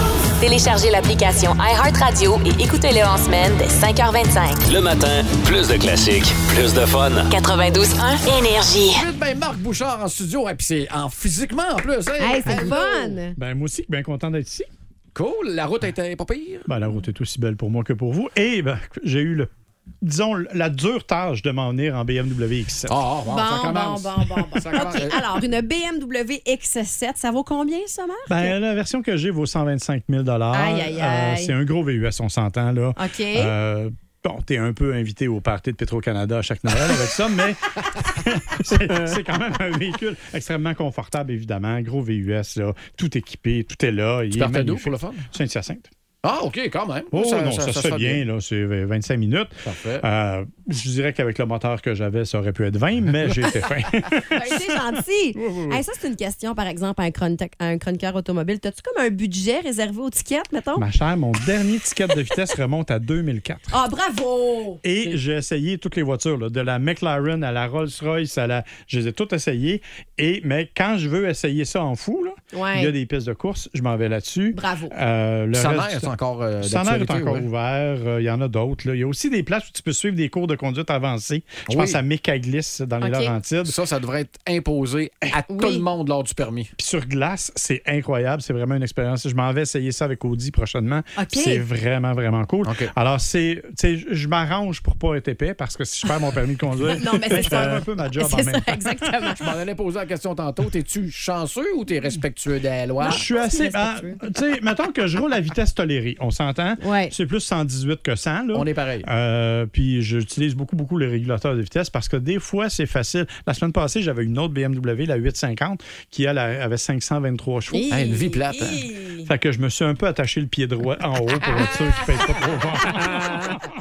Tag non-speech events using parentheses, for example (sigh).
Téléchargez l'application iHeartRadio et écoutez-le en semaine dès 5h25. Le matin, plus de classiques, plus de fun. 92.1 Énergie. Ensuite, ben, Marc Bouchard en studio, et puis c'est en physiquement en plus. hein. Hey, Hey, c'est hello. fun! Ben, moi aussi, bien content d'être ici. Cool, la route était pas pire. Ben, la route est aussi belle pour moi que pour vous. Et ben, j'ai eu, le, disons, la dure tâche de m'en venir en BMW X7. Ah, Bon, bon, bon, bon, bon. OK, alors, une BMW X7, ça vaut combien, ça, Marc? Ben, la version que j'ai vaut 125 000 Aïe, aïe, Euh, aïe. C'est un gros VUS, on s'entend, là. OK. Euh, bon, t'es un peu invité au party de Petro-Canada à chaque Noël avec ça, mais (laughs) c'est c'est quand même un véhicule extrêmement confortable, évidemment. Gros VUS, là, tout équipé, tout est là. Il Tu est partais d'où magnifique. pour le fun? Saint-Hyacinthe. Ah, OK, quand même. Oh non, ça, se fait bien, là, c'est 25 minutes. Parfait. Euh, je dirais qu'avec le moteur que j'avais, ça aurait pu être 20, mais j'ai été (laughs) fin. Ben, c'est gentil. Hey, ça, c'est une question, par exemple, à un, chronique- à un chroniqueur automobile. T'as-tu comme un budget réservé aux tickets, mettons? Ma chère, mon dernier ticket de vitesse remonte à 2004. Ah, bravo! Et j'ai essayé toutes les voitures, là, de la McLaren à la Rolls-Royce, à la... je les ai toutes essayées. Et, mais quand je veux essayer ça en fou, là, Ouais. il y a des pistes de course, je m'en vais là-dessus. Bravo. Euh, le Son reste air du est temps- encore, euh, Son air est d'actualité, encore ouais. ouvert. Euh, Il y en a d'autres. là. Il y a aussi des places où tu peux suivre des cours de conduite avancée. Je Oui. pense à Mécaglisse dans les OK. Laurentides. Ça, ça devrait être imposé à tout le monde lors du permis. Puis sur glace, c'est incroyable. C'est vraiment une expérience. Je m'en vais essayer ça avec Audi prochainement. C'est vraiment, vraiment cool. Alors, c'est, tu sais, je m'arrange pour pas être épais parce que si je perds mon permis de conduire, Non, mais c'est je ça. perds un peu ma job en C'est même (laughs) ça, temps. exactement. Je m'en allais poser la question tantôt. T'es-tu chanceux ou t'es respectueux de la loi? Je suis assez. ben, Tu sais, mettons que je roule à vitesse tolérée, on s'entend. C'est plus 118 que 100. Là. On est pareil. Euh, puis j'utilise beaucoup, beaucoup les régulateurs de vitesse parce que des fois, c'est facile. La semaine passée, j'avais une autre BMW, la 850, qui elle a- avait 523 chevaux. Hi. Hey, une vie plate, hein. Fait que je me suis un peu attaché le pied droit en haut pour être sûr qu'il ne pèse pas trop (laughs) fort.